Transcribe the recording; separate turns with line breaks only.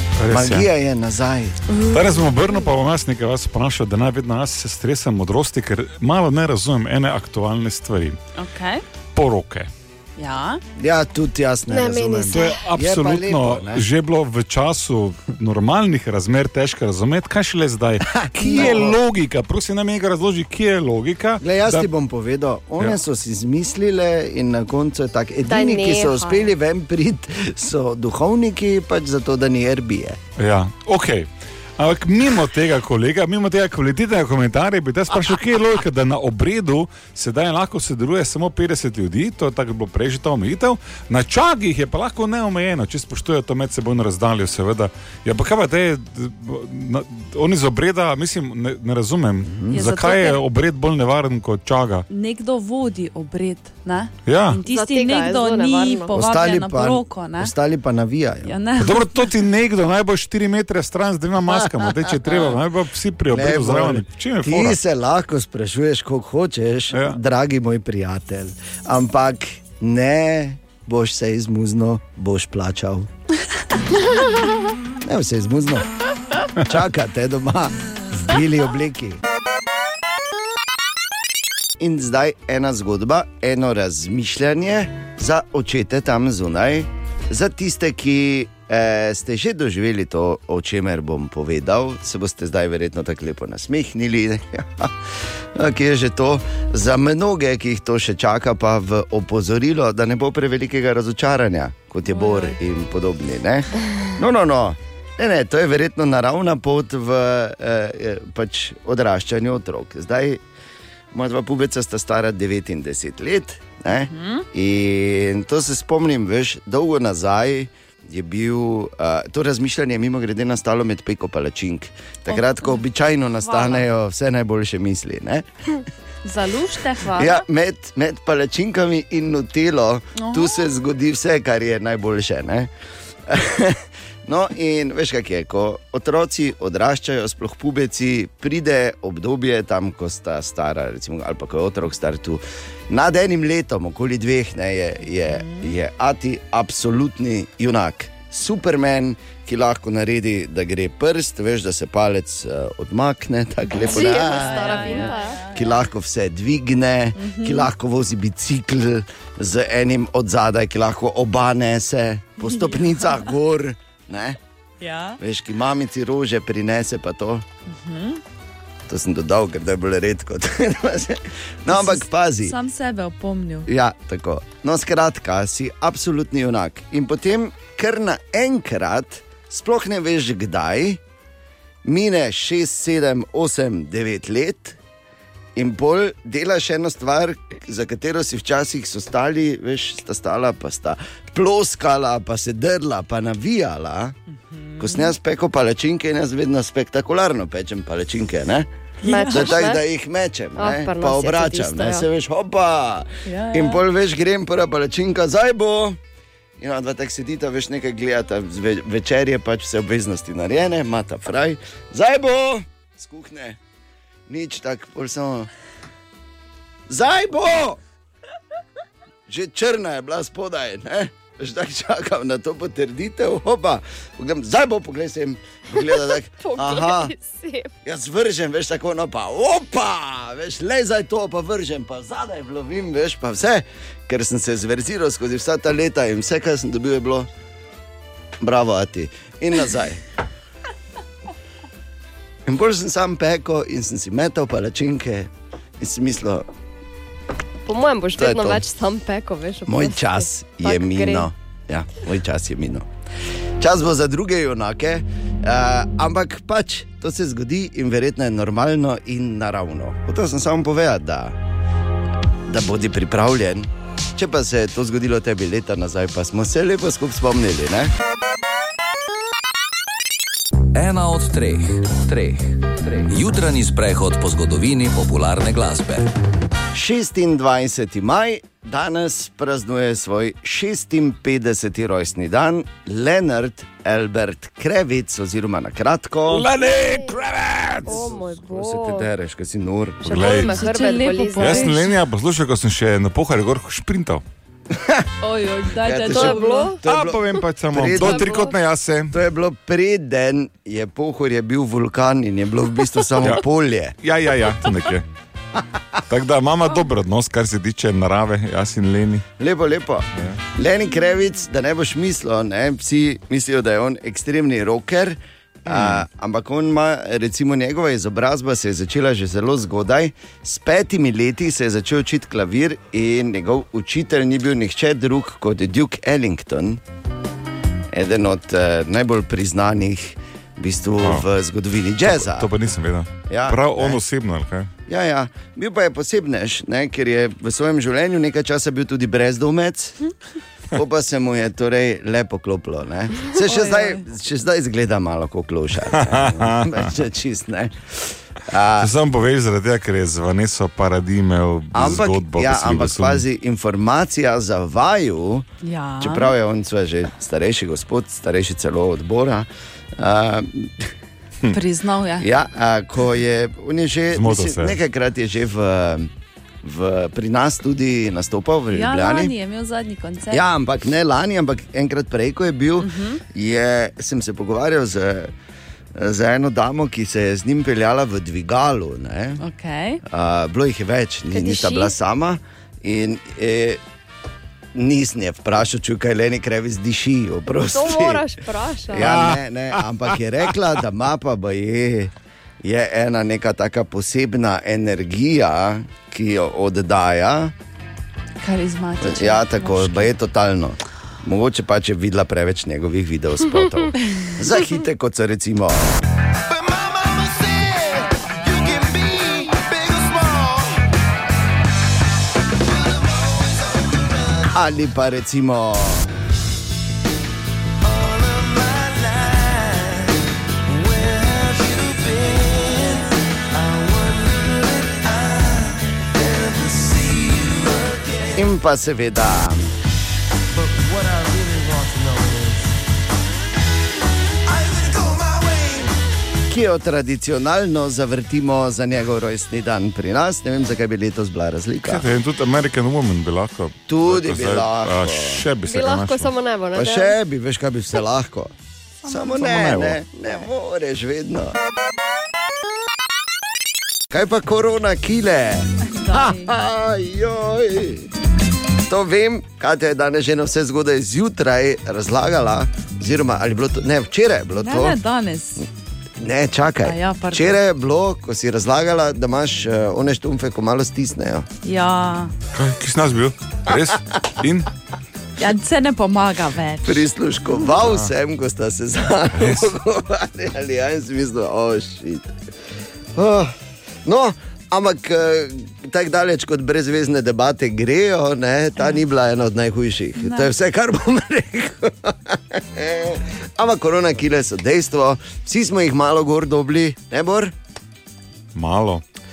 Res je.
Magija je nazaj.
Danes bom obrnil, pa bom jaz nekaj vas vprašal, da naj vedno jaz se stresam modrosti, ker malo ne razumem ene aktualne stvari.
Okay.
Poroke.
Ja.
Ja, tudi jaz ne,
Ne,
razumem.
meni se.
To je
pa
absolutno
lepo, ne?
že bilo v času normalnih razmer težko razumeti, kaj šele zdaj. Kje je logika? Prosim, nam nekaj razloži, kje je logika.
No. Glej, jaz
da-
ti bom povedal, one
Ja.
ja. so si izmislile in na koncu je tako. Edini, ki so
nehaj.
uspeli ven priti, so duhovniki, pač zato, da ni erbije.
Ja, ok. Ampak mimo tega, kolega, mimo tega kvalitetnega komentarja, bi te sprašil, kje je logika, da na obredu sedaj lahko sodeluje samo 50 ljudi, to je tako bilo prej že ta omejitev, na čagih je pa lahko neomejeno, če spoštujejo to medsebojno razdaljo, seveda. Ja, pa kaj pa te, na- oni z obreda, mislim, ne, ne razumem,
Ja, zato,
zakaj je
ker-
obred bolj nevaren kot čaga.
Nekdo vodi obred. Ne?
Ja.
In
Za
tisti
tega je
nekdo
zelo
ni
nevarno.
povabljen na poroko. ne.
ostali pa navijajo.
Ja, ne.
Dobro, to ti nekdo, najbolj 4 metre stran z dvema maskama, teče treba, najbolj vsi pri
Ne,
obredu zraven.
Bojan,
Čim je fora?
Ti se lahko sprašuješ, kako hočeš,
Ja.
ja. dragi moj prijatelj. Ampak ne boš se izmuzno, boš plačal. ne boš se izmuzno. Čakate doma, v bili obleki. In zdaj ena zgodba, eno razmišljanje za očete tam zunaj, za tiste, ki eh, ste že doživeli to, o čemer bom povedal. Se boste zdaj verjetno tako lepo nasmehnili. Ja, Kje je že to? Za mnoge, ki jih to še čaka, pa v opozorilo, da ne bo prevelikega razočaranja, kot je Bor in podobni. Ne? No, no, no. Ne, ne, to je verjetno naravna pot v eh, eh, pač odraščanju otrok. Zdaj Moja dva pubeca sta stara 9 in 10 let. Ne? In to se spomnim, veš, dolgo nazaj. Je bil, uh, to razmišljanje je mimo grede nastalo med peko palačink. Takrat, ko običajno nastanejo vse najboljše misli. Ne?
Zalužite, hvala.
Ja, med, med palačinkami in nutelo, tu se zgodi vse, kar je najboljše. ne. no, in veš, kaj je, ko otroci odraščajo, sploh pubeci, pride obdobje tam, ko sta stara, recimo, ali pa ko je otrok star tu. Nad enim letom, okoli dveh, ne, je, je, je Ati absolutni junak. Superman, ki lahko naredi, da gre prst, veš, da se palec eh, odmakne, tako lepo
Že je
"Ah,
stara pinta. ja.
ki lahko vse dvigne, mm -hmm. ki lahko vozi bicikl z enim od zadaj, ki lahko oba nese po stopnicah gor. Ne?
Ja.
Veš, ki mamici rože prinese, pa to. Uh -huh. To sem dodal, ker to je bilo redko. no, ampak pazi.
Sam sebe opomnil.
Ja, tako. No, skratka, si absolutni junak. In potem, ker naenkrat, sploh ne veš kdaj, mine 6, 7, 8, 9 let. In bolj delaš eno stvar, za katero si včasih so stali, veš, sta stala, pa sta ploskala, pa se drla, pa navijala.
Mhm.
Ko sem jaz pekel palačinke, in jaz vedno spektakularno pečem palačinke. Ne? Da,
Mečeš,
tak, da
ne?
jih mečem,
Ah,
ne,
pri nas
pa
je to
obračam,
tisto,
ne,
ja.
se veš, opa.
Ja, ja.
In pol veš, grem prva palačinka, zdaj bo. In ona dva tako sedita, veš, nekaj gledata, zve- večer je pač vse obveznosti narejene, mata fraj, zdaj bo, skuhne, nič tako, pol samo. Zdaj bo! Že črna je bila spodaj, ne? Že tako čakam na to potrditev, opa. Pogledam, zdaj bo, poglej sem, pogleda tako. Aha,
Poglej si.
Jaz vržem, veš, tako no, pa opa, veš, le za to, pa vržem, pa zadaj lovim, veš, pa vse, ker sem se zverziral skozi vsa ta leta in vse, kar sem dobil, je bilo, bravo, ati in nazaj. In bolj sem sam pekel in sem si metal palačinke in sem mislil,
Po mojem boš
To je
vedno
to.
več sam peko, veš.
moj
oprosti.
čas
Tako
je
gre.
mino. Ja, moj čas je mino. Čas bo za druge junake, eh, ampak pač to se zgodi in verjetno je normalno in naravno. Hotel sem samo povedati, da, da bodi pripravljen. Če pa se je to zgodilo tebi leta nazaj, pa smo se lepo skupaj spomnili. Ne?
Ena od treh, treh, treh. Jutranji sprehod po zgodovini popularne glasbe.
26. maj, danes praznuje svoj 56. rojstni dan Leonard Albert Krevic, oziroma na kratko.
Lani, krevec!
O moj
Ko se te
bog.
dereš, kaj si nor.
Še bolj me
Glej.
hrbet
Lepo
boli.
povej.
Jaz
zdaj.
sem Lenija poslušal, ko sem še na pohari gor šprintal.
Ojoj, kdaj
Ja,
te je
to še-
to bilo?
To je
A,
bilo-
povem pač samo,
Pred-
do trikotne jase.
To je bilo preden je pohor je bil vulkan in je bilo v bistvu samo
Ja.
polje.
Ja, ja, ja, to nekje. Tako da imamo dober odnos, kar se tiče narave, jaz in Leni.
Lepo, lepo. Leni Krevic, da ne boš mislil, ne? vsi mislijo, da je on ekstremni roker. A, ampak on ima, recimo, njegova izobrazba se je začela že zelo zgodaj. S petimi leti se je začel učiti klavir, in njegov učitelj ni bil nihče drug kot Duke Ellington, eden od eh, najbolj priznanih v, bistvu, v zgodovini jazza.
To pa nisem vedel.
Ja,
Prav
ne.
on osebno, ali kaj?
Ja, ja. Bil pa je posebnež, ne, ker je v svojem življenju nekaj časa bil tudi brezdomec. To pa se mu je torej lepo klopilo. Ne. Se še zdaj, še zdaj zgleda malo kot kloša. ne. Če čist ne.
To Sam poveš, zaradi tega, ker je z Vaneso paradimev
Ampak,
zgodbo.
ja,
Veseli
ampak
Veseli.
pazi, informacija za vaju,
Ja.
čeprav je on sva že starejši gospod, starejši celo odbora. Uh,
Priznal je.
Ja, a, ko je, on je že,
Zmotil se
mislim,
je.
nekajkrat je že v, v, pri nas tudi nastopal v
Ja, lani
Ljubljani.
je imel zadnji koncert.
Ja, ampak ne lani, ampak enkrat prej, ko je bil, uh
Mhm.
-huh. je, sem se pogovarjal z, z eno damo, ki se je z njim peljala v dvigalu. Ne?
Okay.
A, bilo jih je več, ni,
Kaj
nista
diši?
bila sama. In, e, nisem je vprašal, če kaj Leni Krevis diši. oprosti.
To moraš vprašati.
Ja, ne, ne, ampak je rekla, da ima pa baje. Je ena neka taka posebna energija, ki jo oddaja.
Karizmatičen.
Ja, tako, pa je totalno. Mogoče pa če videla preveč njegovih videospotov. Za hite, kot so recimo. Ali pa recimo. In pa seveda. ki jo tradicionalno zavrtimo za njegov rojstni dan pri nas. Ne vem, zakaj bi letos bila razlika.
Kaj, Ja, tudi American Woman bi lahko.
Tudi bi
Zdaj,
lahko.
A, še bi se
Bi lahko
lahko.
samo ne bo, ne?
Pa
Dejan?
še bi, veš, kaj bi vse lahko. Samo ne,
ne bo.
ne, ne moreš vedno. Kaj pa korona kile? Ajoj. To vem, Katja je danes že na vse zgodaj zjutraj razlagala. Oziroma, ali je bilo to, ne, včeraj je bilo
Ne,
to.
ne, danes.
Ne,
A
čakaj.
ja, pardon.
Včeraj je bilo, ko si razlagala, da imaš uh, one štumfe, ko malo stisnejo.
Ja,
Kaj, kis nas bil? Res? In?
ja se ne pomaga več.
Prisluškoval sem, ko sta se zamenjali, ali ja, in sem mislil, ošit. Oh, no, ampak eh, tako daleč kot brezvezne debate grejo, ne, ta ni bila ena od najhujših. Ne. To je vse, kar bom rekel. ampak korona kile so dejstvo, vsi smo jih malo gor dobili, ne bor.
Malo.